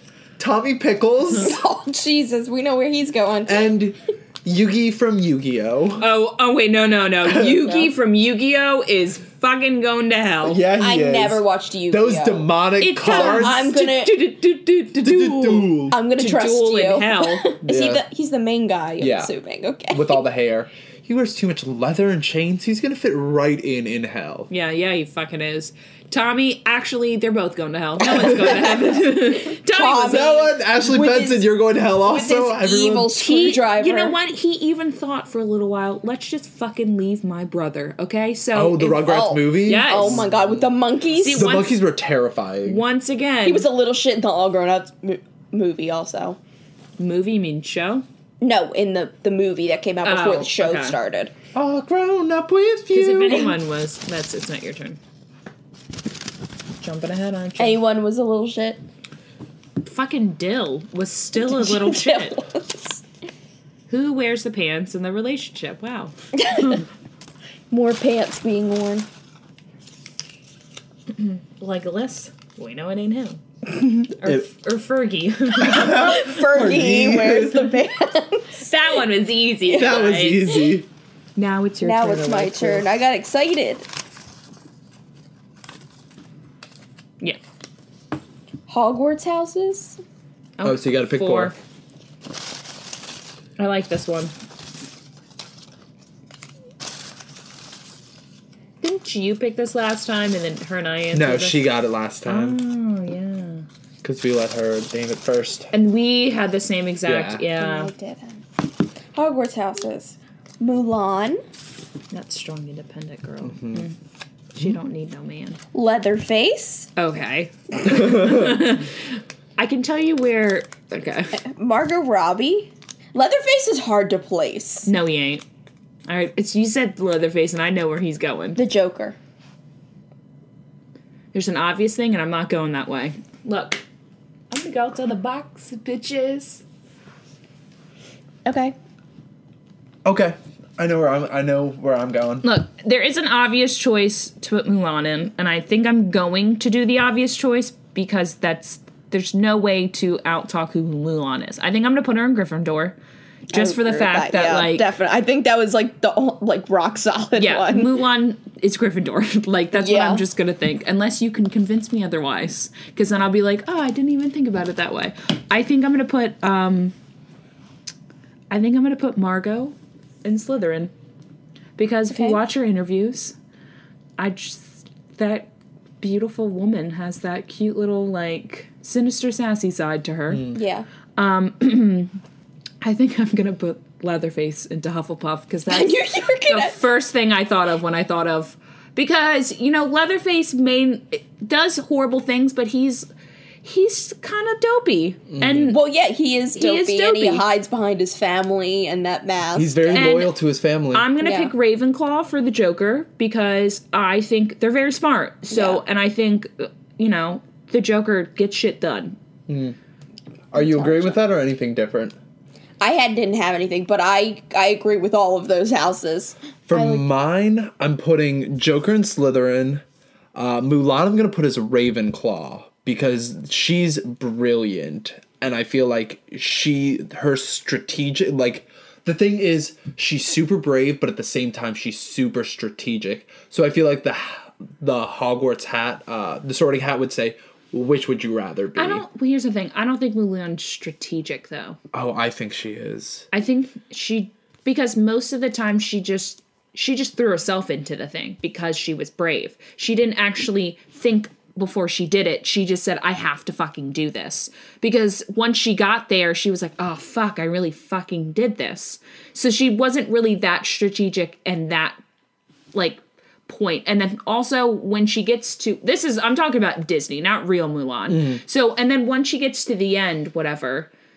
Tommy Pickles Oh Jesus, we know where he's going. and Yugi from Yu-Gi-Oh. oh, oh wait, no, no, no. Yugi from Yu-Gi-Oh is fucking going to hell. Yeah, he I is. never watched you. Those demonic It's cards. I'm gonna. Do-do-do-do-do-do. Duel. I'm gonna to trust duel you. in hell. Is he Yeah. the, he's the main guy? I'm Yeah. assuming. Okay. With all the hair. He wears too much leather and chains. He's gonna fit right in in hell. Yeah, yeah, he fucking is. Tommy, actually, they're both going to hell. No one's going to heaven. Tommy was Tommy. That one, Ashley With Benson, his- you're going to hell With also. this everyone. evil screwdriver. You know what? He even thought for a little while, let's just fucking leave my brother, okay? So Oh, the if- Rugrats oh, movie? yes. Oh my god, with the monkeys. See, The Once- monkeys were terrifying. once again, he was a little shit in the All Grown Ups mo- movie, also. movie mean show. No, in the the movie that came out before Oh, the show okay. started. All grown up with Because if you. anyone was, that's it's not your turn. Jumping ahead, aren't you? Anyone was a little shit. fucking Dill was still a little shit. Who wears the pants in the relationship? Wow. More pants being worn. Like Alyssa, we know it ain't him. Or, It- or Fergie. Fergie Fergie. wears the pants. that one was easy. that was guys. easy. Now it's your now turn. it's my Alyssa. turn. I got excited. Yeah. Hogwarts houses. Oh, so you gotta pick four. I like this one. Didn't you pick this last time and then her and I answered? No, this? she got it Ah. last time Oh, yeah. because we let her name it first. And we had the same exact. No, Yeah. I didn't. Hogwarts houses. Mulan. That strong, independent girl. Mm-hmm. Mm. She don't need no man. Leatherface. Okay. I can tell you where. Okay. Margot Robbie. Leatherface is hard to place. No, he ain't. All right. It's you said Leatherface, and I know where he's going. The Joker. There's an obvious thing, and I'm not going that way. Look, I'm gonna go to the box, bitches. Okay. Okay, I know where I'm. I know where I'm going. Look, there is an obvious choice to put Mulan in, and I think I'm going to do the obvious choice because that's there's no way to out talk who Mulan is. I think I'm gonna put her in Gryffindor, just Oh, for the fact that, like definitely, I think that was like the o- like rock solid yeah, one. Mulan is Gryffindor. like that's what Yeah. I'm just gonna think, unless you can convince me otherwise. Because then I'll be like, oh, I didn't even think about it that way. I think I'm gonna put um, I think I'm gonna put Margot in Slytherin, because if Okay. you watch her interviews, I just that beautiful woman has that cute little like sinister sassy side to her. yeah. I think I'm gonna put Leatherface into Hufflepuff because I that's knew you were the gonna. first thing I thought of when I thought of because you know Leatherface main does horrible things, but he's he's kind of dopey and well, yeah, he is dopey, He is and he dopey. hides behind his family and that mask. He's very And loyal to his family. I'm gonna Yeah. pick Ravenclaw for the Joker because I think they're very smart. So Yeah. and I think you know the Joker gets shit done. Are you agreeing with that or anything different? I had didn't have anything, but I I agree with all of those houses. For mine, I'm putting Joker and Slytherin. Uh, Mulan, I'm gonna put as Ravenclaw because she's brilliant, and I feel like she her strategic like the thing is she's super brave, but at the same time she's super strategic. So I feel like the the Hogwarts hat, uh, the Sorting Hat would say, which would you rather be? I don't. Well, here's the thing. I don't think Mulan's strategic though. oh, I think she is. I think she because most of the time she just she just threw herself into the thing because she was brave. She didn't actually think before she did it. She just said I have to fucking do this. Because once she got there, she was like, "Oh fuck, I really fucking did this." So she wasn't really that strategic and that like point. And then also when she gets to this is I'm talking about Disney, not real Mulan. Mm-hmm. So and then once she gets to the end, whatever,